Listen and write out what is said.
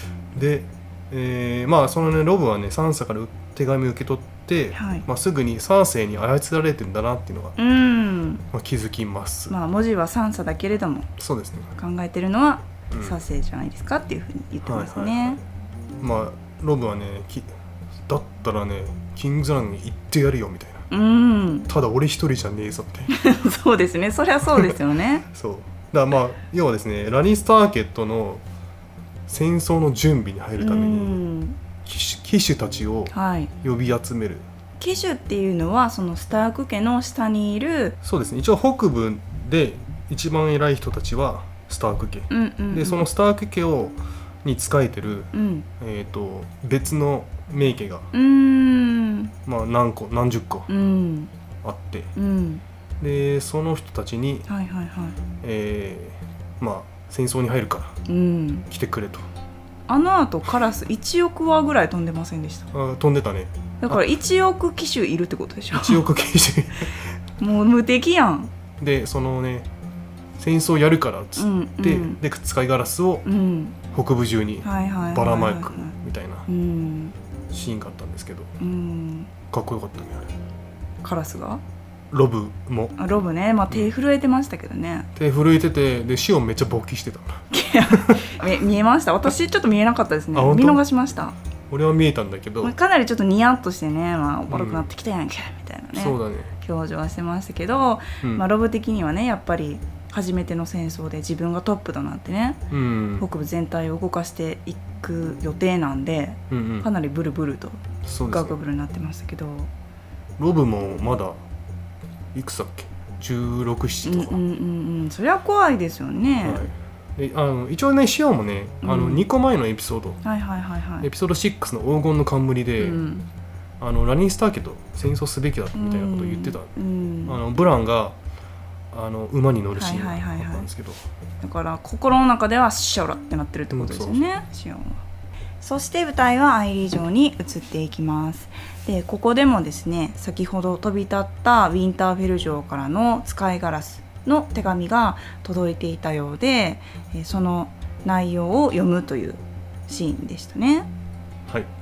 で、えーまあそのねロブはねサンサから手紙を受け取って、はいまあ、すぐにサーセイに操られてんだなっていうのが、うんまあ、気づきます、まあ文字は3差だけれどもそうですね、考えてるのはうんサセじゃないですかっていうふうに言ってますはいはいはねいまあロブはねきだったらねキングズランに行ってやるよみたいなうん ただ俺一人じゃねえぞみたいなそうですねそりゃそうですよ ねそうだからまあ要はですねラニスター家との戦争の準備に入うるためにん騎手騎手たちをはい呼び集める騎手っていうのはそのスターク家の下にいる、そうですね一応北部で一番偉い人たちはスターク家うんうんうんでそのスターク家をに仕えてる、うんえー、と別の名家が、うーんまあ、何個何十個うんあってうんでその人たちに、はいはいはえーまあ、戦争に入るからいうん来てくれとあのあとカラス1億羽ぐらい飛んでませんでしたあー飛んでたねだから1億機種いるってことでしょ1億刑 事もう無敵やんでそのね戦争やるからっつうっんて、うんで使いガラスをうん北部中にはいはいはいはいばらまくみたいなうんシーンがあったんですけどうんかっこよかったねあれカラスがロブもあロブねまあ手震えてましたけどね手震えててでシオンめっちゃ勃起してたえ見えました私ちょっと見えなかったですねあ本見当逃しました俺は見えたんだけど、まあかなりちょっとニヤッとしてね、まあ、おぼろくなってきたやんけ、みたいなねそうだね、表情はしてましたけど、うんまあ、ロブ的にはねやっぱり初めての戦争で自分がトップとなってねうん北部全体を動かしていく予定なんでうんうんかなりブルブルとそうでガすクねブルになってましたけど、ロブもまだいくつだっけうん1617とうか、んうんうんそりゃ怖いですよね、はい、であの一応ねシオンもねあのうん2個前のエピソード、はい、はいはいはいエピソード6の黄金の冠で、うんあのラニスター家と戦争すべきだみたいなことを言ってた、うんあのブランがあの馬に乗るシーンがはいはいはいはいあったんですけど、だから心の中では「シャオラ」ってなってるってことですよね、シオンは。そして舞台はアイリー城に移っていきますでここでもですね先ほど飛び立ったウィンターフェル城からの使いガラスの手紙が届いていたようでえーその内容を読むというシーンでしたね。はい